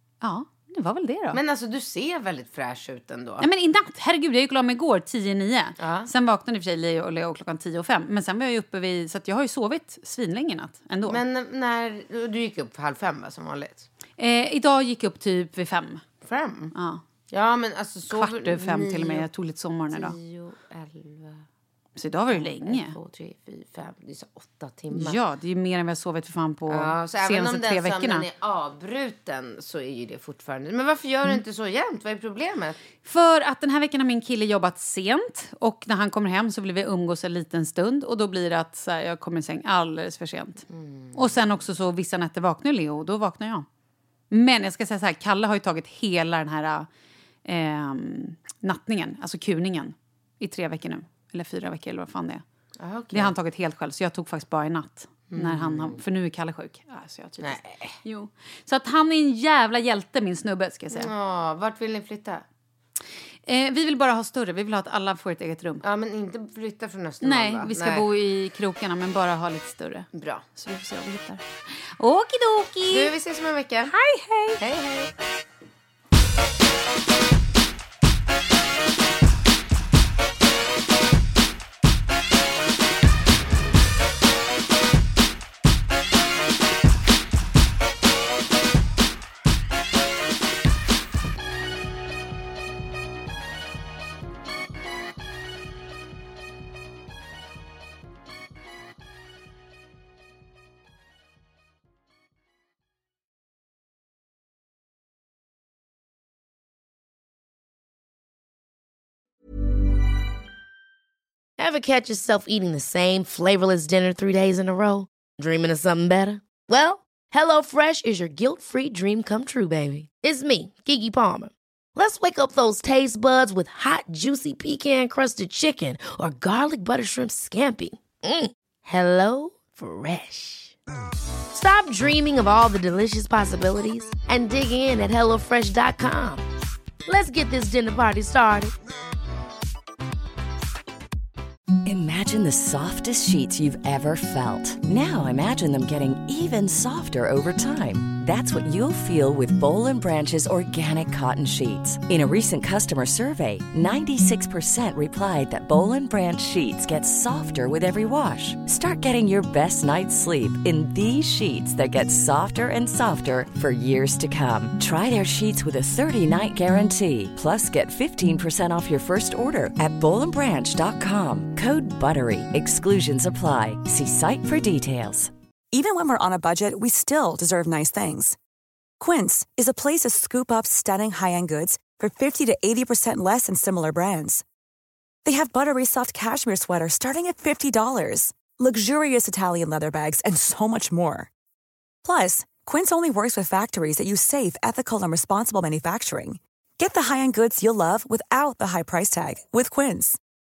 ja, det var väl det då. Men alltså du ser väldigt fräsch ut ändå. Nej, men i natt, herregud, jag gick och la mig igår 10-9. Ja. Sen vaknade i och för sig Leo och Leo klockan 10 och 5. Men sen var jag uppe vid, så jag har ju sovit svinlänge i natt ändå. Men när du gick upp halv fem va, som vanligt? eh, idag gick jag upp typ vid 5. Fem? Ja. Ja men alltså sover Kvart över fem till och med. nio, Jag tog lite sommaren idag. Tio, elva, Så idag var det länge. ett, två, tre, fyra, fem. Det är så åtta timmar. Ja, det är mer än vi har sovit för fan på Ja, så även om senaste tre den veckorna. sömnen är avbruten så är ju det fortfarande... Men varför gör du Mm. inte så jämt? Vad är problemet? För att den här veckan har min kille jobbat sent och när han kommer hem så vill vi umgås en liten stund och då blir det att så här, jag kommer i säng alldeles för sent. Och sen också så vissa nätter vaknar Leo och då vaknar jag. Men jag ska säga så här, Kalle har ju tagit hela den här ehm, nattningen, alltså kuningen, i tre veckor nu. Eller fyra veckor eller vad fan det är. Ah, okej. Det har han tagit helt själv så jag tog faktiskt bara i natt. När han har, för nu är Kalle sjuk. Alltså, jag. Nej. Jo. Så att han är en jävla hjälte min snubbe ska jag säga. Ja, vart vill ni flytta? Eh, vi vill bara ha större, vi vill ha att alla får ett eget rum. Ja, men inte flytta från Östermalm Nej, va? vi ska bo i krokarna men bara ha lite större. Bra. Så vi får se vad vi hittar. Okidoki! Du, vi ses om en vecka. Hej, hej! Hej, hej. Ever catch yourself eating the same flavorless dinner three days in a row? Dreaming of something better? Well, HelloFresh is your guilt-free dream come true, baby. It's me, Kiki Palmer. Let's wake up those taste buds with hot, juicy pecan-crusted chicken or garlic butter shrimp scampi. Mm. Hello Fresh. Stop dreaming of all the delicious possibilities and dig in at HelloFresh.com. Let's get this dinner party started. Imagine the softest sheets you've ever felt. Now imagine them getting even softer over time. That's what you'll feel with Bowl and Branch's organic cotton sheets. In a recent customer survey, 96% replied that Bowl and Branch sheets get softer with every wash. Start getting your best night's sleep in these sheets that get softer and softer for years to come. Try their sheets with a 30-night guarantee. Plus, get 15% off your first order at bowlandbranch.com. Code BUTTERY. Exclusions apply. See site for details. Even when we're on a budget, we still deserve nice things. Quince is a place to scoop up stunning high-end goods for 50 to 80% less than similar brands. They have buttery soft cashmere sweaters starting at $50, luxurious Italian leather bags, and so much more. Plus, Quince only works with factories that use safe, ethical, and responsible manufacturing. Get the high-end goods you'll love without the high price tag with Quince.